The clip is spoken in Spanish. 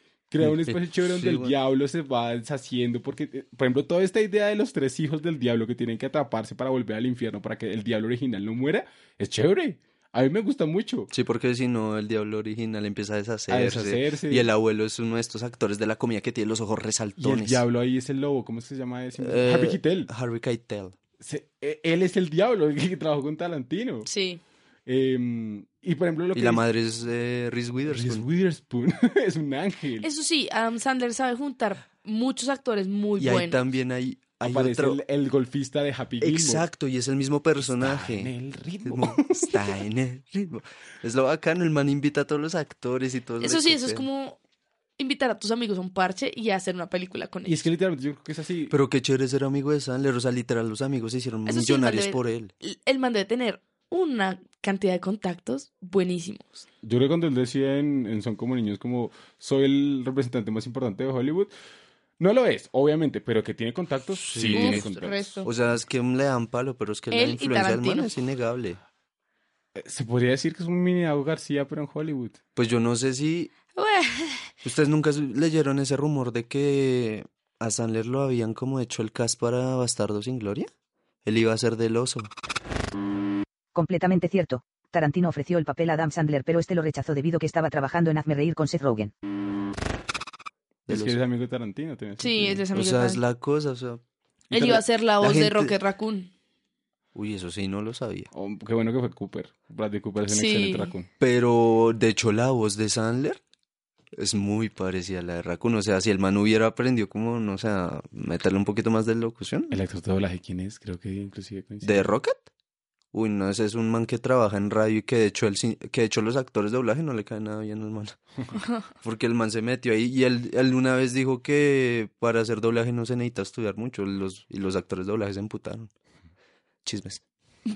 Crea un espacio chévere donde Sí, el bueno. diablo se va deshaciendo. Porque, eh, por ejemplo, toda esta idea de los tres hijos del diablo que tienen que atraparse para volver al infierno, para que el diablo original no muera, es chévere. A mí me gusta mucho. Sí, porque si no, el diablo original empieza a deshacerse. deshacerse. Y el abuelo es uno de estos actores de la comida que tiene los Y ojos el resaltones. diablo ahí es el lobo. ¿Cómo es que se llama ese? Eh, Harvey Keitel. Harvey Keitel. Se- eh, él es el diablo el que trabajó con Tarantino. Sí. Em, y por ejemplo, lo Y que la dice- madre es eh, Reese Reese Witherspoon. Witherspoon es un ángel. Eso sí, Adam Sandler sabe juntar muchos actores muy Y ahí buenos. también hay, hay Aparece otro. el, el golfista de Happy Gilmore. Exacto, y es el mismo Está personaje. en el Es ritmo. mo- Está en el ritmo. Es lo bacano, el man invita a todos los actores y todos. Eso le sí, eso es copian. como invitar a tus amigos a un parche y hacer una película con Y es ellos. que literalmente yo creo que es así. Pero qué chévere ser amigo de Sandler. O sea, literal, los amigos se hicieron Eso sí, el man millonarios debe- por él. El- El man debe tener una cantidad de contactos buenísimos. Yo creo que cuando él decía en, en Son como niños, como soy el representante más importante de Hollywood, no lo es, obviamente, pero que tiene contactos, sí, Sí. tiene Uf, contactos. resto. O sea, es que le dan palo, pero es que Él la y influencia del man Tarantino. es innegable. Eh, Se podría decir que es un mini Dago García, pero en Hollywood. Pues yo no sé si. Bueno, ¿Ustedes nunca su- leyeron ese rumor de que a Sandler lo habían como hecho el cast para Bastardo sin Gloria? Él iba a ser del oso. Completamente cierto. Tarantino ofreció el papel a Adam Sandler, pero este lo rechazó debido que estaba trabajando en Hazme reír con Seth Rogen. Del Es que oso. eres amigo de Tarantino tiene Sí, sentido. él es O amigo de sea, es Tarantino. la cosa. O sea, Él iba a ser la la voz de gente- Rocket Raccoon. uy, eso sí, no lo sabía. Oh, qué bueno que fue Cooper. Bradley Cooper es un Sí. excelente raccoon. Pero de hecho la voz de Sandler es muy parecida a la de Raccoon. O sea, si el man hubiera aprendido como, no sé, a meterle un poquito más de locución. El actor de doblaje, ¿quién es? Creo que inclusive coincide. ¿De Rocket? Uy, no, ese es un man que trabaja en radio y que de hecho, el, que de hecho los actores de doblaje no le caen nada bien al man. Porque el man se metió ahí y él, él una vez dijo que para hacer doblaje no se necesita estudiar mucho los, y los actores de doblaje se emputaron. Chismes.